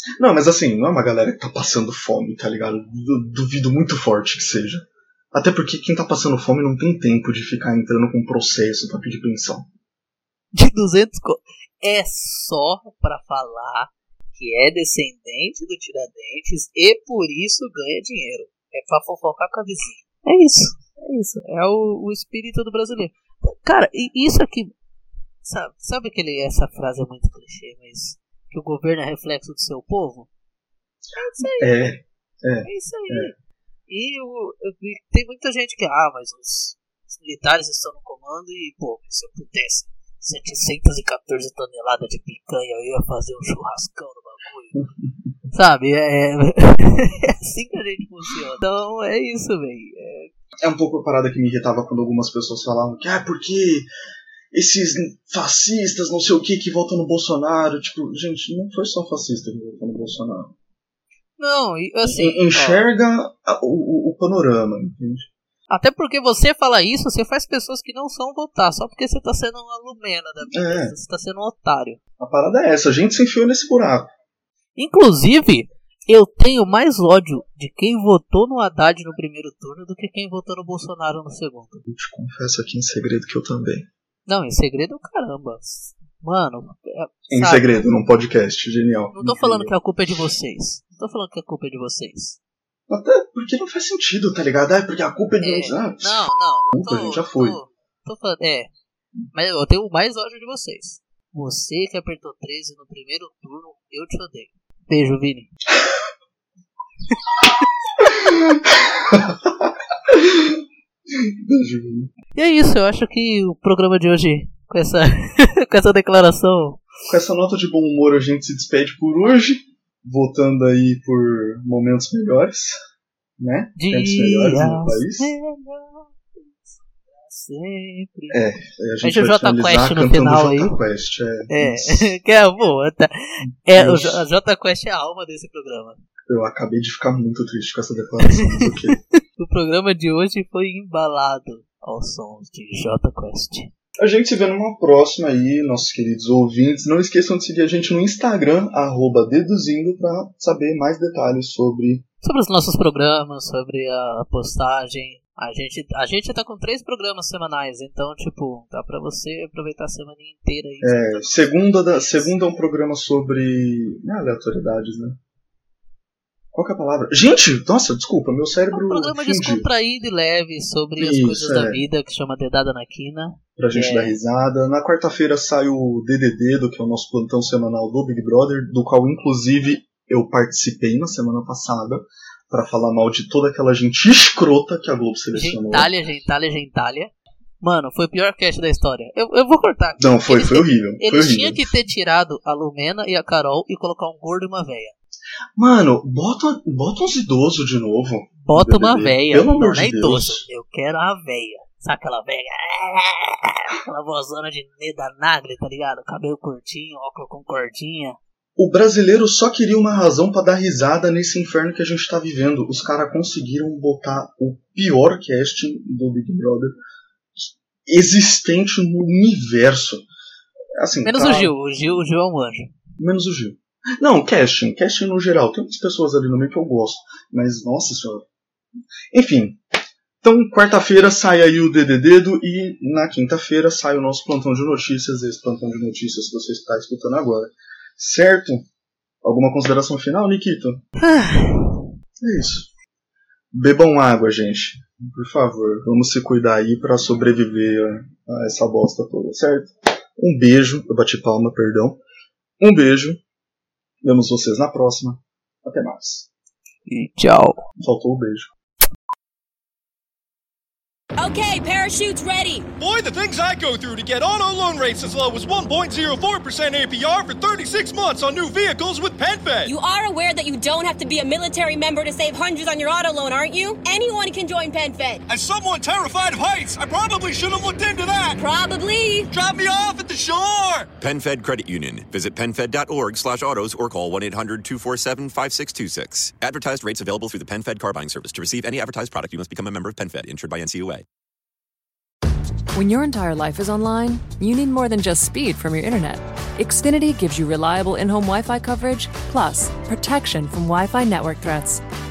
Não, mas assim, não é uma galera que tá passando fome, tá ligado? Du- Duvido muito forte que seja. Até porque quem tá passando fome não tem tempo de ficar entrando com processo pra pedir pensão. De 200 conto. É só pra falar que é descendente do Tiradentes e por isso ganha dinheiro. É pra fofocar com a vizinha. É isso. É isso. É o, o espírito do brasileiro. Cara, e isso aqui. Sabe, sabe aquele. Essa frase é muito clichê, mas. Que o governo é reflexo do seu povo? É isso aí. É, É isso aí. E o- eu vi- tem muita gente que, ah, mas os, os militares estão no comando e, pô, se eu pudesse 714 toneladas de picanha, eu ia fazer um churrascão no. Sabe? É, é assim que a gente funciona. Então é isso, velho. é um pouco a parada que me irritava quando algumas pessoas falavam que, ah, porque esses fascistas, não sei o que, que votam no Bolsonaro. Tipo, gente, não foi só fascista que votou no Bolsonaro. Não, assim. En- ó, Enxerga o, o- o panorama, entende? até porque você fala isso, você faz pessoas que não são votar, só porque você tá sendo uma lumena da vida. É. Você tá sendo um otário. A parada é essa, a gente se enfiou nesse buraco. Inclusive, eu tenho mais ódio de quem votou no Haddad no primeiro turno do que quem votou no Bolsonaro no segundo. Eu te confesso aqui em segredo que eu também. Não, em segredo, caramba. Mano, é, Em sabe, segredo, num podcast, genial. Não tô falando que a culpa é de vocês. Não tô falando que a culpa é de vocês. Até porque não faz sentido, tá ligado? Ah, porque a culpa é de É, nós. Ah, Não, não. não Desculpa, tô- gente, já foi. Tô, tô falando, é. Mas eu tenho mais ódio de vocês. Você que apertou 13 no primeiro turno, eu te odeio. Beijo, Vini. E é isso, eu acho que o programa de hoje, com essa, com essa declaração, Com essa nota de bom humor a gente se despede por hoje. Voltando aí por momentos melhores, né? Tempos melhores no país. melhores sempre. É, a gente o vai Jota Quest no final Jota aí. Quest, é. É, que é, pô, tá- é, o Isso. J- a J Quest é a alma desse programa. Eu acabei de ficar muito triste com essa declaração. O programa de hoje foi embalado aos sons de J Quest. A gente se vê numa próxima aí, nossos queridos ouvintes. Não esqueçam de seguir a gente no Instagram, arroba deduzindo, pra saber mais detalhes sobre. Sobre os nossos programas, sobre a postagem. A gente, a gente tá com três programas semanais, então, tipo, dá pra você aproveitar a semana inteira aí. É, segunda, da, segunda é um programa sobre. Não é aleatoriedades, né? Qual que é a palavra? Gente, nossa, desculpa, meu É cérebro um programa fingiu descontraído e leve sobre as Isso, coisas é. da vida, que chama Dedada na Quina. pra gente É. dar risada. Na quarta-feira sai o DDD, do que é o nosso plantão semanal do Big Brother, do qual inclusive eu participei na semana passada pra falar mal de toda aquela gente escrota que a Globo selecionou. Gentalha, gentalha, gentalha. Mano, foi o pior cast da história. Eu, eu vou cortar. Não, foi, Eles foi horrível. Foi Eles horrível. tinham que ter tirado a Lumena e a Carol e colocar um gordo e uma véia. Mano, bota, bota uns idosos de novo. Bota uma véia. Pelo não, amor não é de idoso. Deus. Eu quero a véia. Sabe aquela véia? Aquela vozona de Neda Nagre, tá ligado? Cabelo curtinho, óculos com cordinha. O brasileiro só queria uma razão pra dar risada nesse inferno que a gente tá vivendo. Os caras conseguiram botar o pior casting do Big Brother existente no universo. Assim, Menos tá- o Gil. O Gil, o Gil é um anjo. Menos o Gil. Não, casting. Casting no geral. Tem muitas pessoas ali no meio que eu gosto. Mas, nossa senhora. Enfim. Então, quarta-feira sai aí o DDD e na quinta-feira sai o nosso plantão de notícias. Esse plantão de notícias que você está escutando agora. Certo? Alguma consideração final, Nikito? É isso. Bebam água, gente. Por favor, vamos se cuidar aí para sobreviver a- essa bosta toda, certo? Um beijo, eu bati palma, perdão. Um beijo. Vemos vocês na próxima. Até mais. E tchau. Faltou o beijo. Okay, parachutes ready. Boy, the things I go through to get auto loan rates as low as 1.04% APR for 36 months on new vehicles with PenFed. You are aware that you don't have to be a military member to save hundreds on your auto loan, aren't you? Anyone can join PenFed. As someone terrified of heights, I probably should have looked into that. Probably. Drop me off at the shore. PenFed Credit Union. Visit PenFed.org slash autos or call 1-800-247-5626. Advertised rates available through the PenFed car buying service. To receive any advertised product, you must become a member of PenFed, insured by NCUA. When your entire life is online, you need more than just speed from your internet. Xfinity gives you reliable in home Wi Fi coverage, plus protection from Wi Fi network threats.